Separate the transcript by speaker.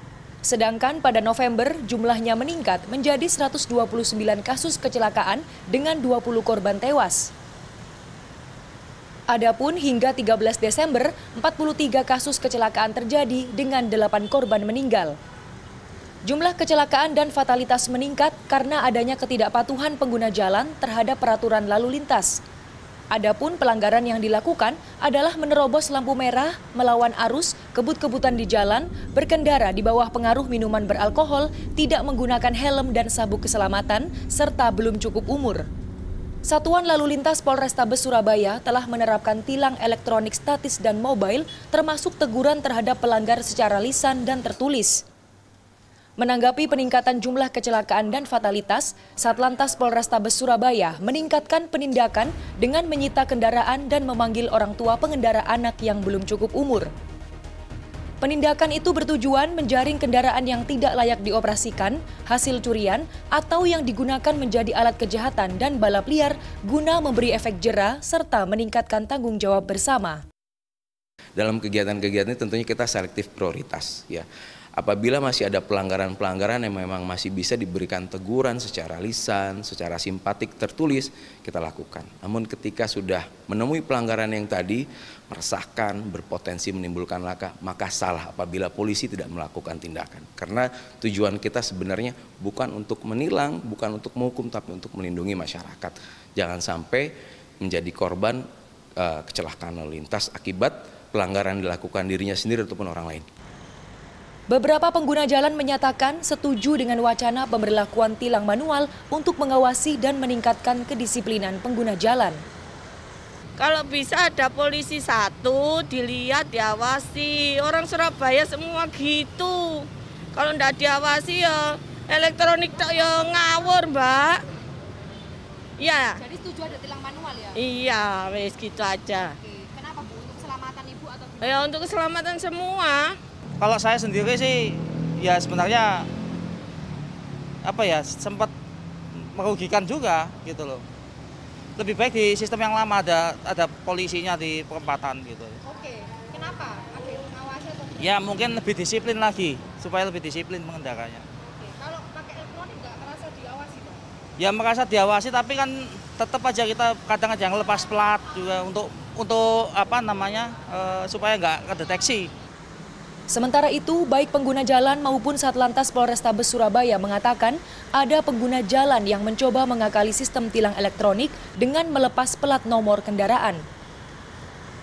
Speaker 1: Sedangkan pada November jumlahnya meningkat menjadi 129 kasus kecelakaan dengan 20 korban tewas. Adapun hingga 13 Desember, 43 kasus kecelakaan terjadi dengan 8 korban meninggal. Jumlah kecelakaan dan fatalitas meningkat karena adanya ketidakpatuhan pengguna jalan terhadap peraturan lalu lintas. Adapun pelanggaran yang dilakukan adalah menerobos lampu merah, melawan arus, kebut-kebutan di jalan, berkendara di bawah pengaruh minuman beralkohol, tidak menggunakan helm dan sabuk keselamatan, serta belum cukup umur. Satuan Lalu Lintas Polrestabes Surabaya telah menerapkan tilang elektronik statis dan mobile termasuk teguran terhadap pelanggar secara lisan dan tertulis. Menanggapi peningkatan jumlah kecelakaan dan fatalitas, Satlantas Polrestabes Surabaya meningkatkan penindakan dengan menyita kendaraan dan memanggil orang tua pengendara anak yang belum cukup umur. Penindakan itu bertujuan menjaring kendaraan yang tidak layak dioperasikan, hasil curian, atau yang digunakan menjadi alat kejahatan dan balap liar guna memberi efek jera serta meningkatkan tanggung jawab bersama.
Speaker 2: Dalam kegiatan-kegiatan ini tentunya kita selektif prioritas ya apabila masih ada pelanggaran-pelanggaran yang memang masih bisa diberikan teguran secara lisan, secara simpatik tertulis, kita lakukan. Namun ketika sudah menemui pelanggaran yang tadi meresahkan, berpotensi menimbulkan laka, maka salah apabila polisi tidak melakukan tindakan. Karena tujuan kita sebenarnya bukan untuk menilang, bukan untuk menghukum, tapi untuk melindungi masyarakat. Jangan sampai menjadi korban uh, kecelakaan lalu lintas akibat pelanggaran dilakukan dirinya sendiri ataupun orang lain.
Speaker 1: Beberapa pengguna jalan menyatakan setuju dengan wacana pemberlakuan tilang manual untuk mengawasi dan meningkatkan kedisiplinan pengguna jalan.
Speaker 3: Kalau bisa ada polisi satu, dilihat, diawasi. Orang Surabaya semua gitu. Kalau tidak diawasi ya elektronik tak ya ngawur, Mbak.
Speaker 4: Iya. Jadi setuju ada tilang manual ya?
Speaker 3: Iya, wes gitu aja.
Speaker 4: Oke. Kenapa Bu? Untuk keselamatan Ibu atau gimana?
Speaker 3: Ya untuk keselamatan semua.
Speaker 5: Kalau saya sendiri sih ya sebenarnya apa ya sempat merugikan juga gitu loh. Lebih baik di sistem yang lama ada ada polisinya di perempatan gitu.
Speaker 4: Oke, kenapa? Ada yang mengawasi atau
Speaker 5: Ya mungkin lebih disiplin lagi supaya lebih disiplin pengendaranya.
Speaker 4: Oke, kalau pakai elektronik nggak merasa diawasi?
Speaker 5: Ya merasa diawasi tapi kan tetap aja kita kadang aja ngelepas plat juga untuk untuk apa namanya uh, supaya nggak kedeteksi.
Speaker 1: Sementara itu, baik pengguna jalan maupun Satlantas Polrestabes Surabaya mengatakan ada pengguna jalan yang mencoba mengakali sistem tilang elektronik dengan melepas pelat nomor kendaraan.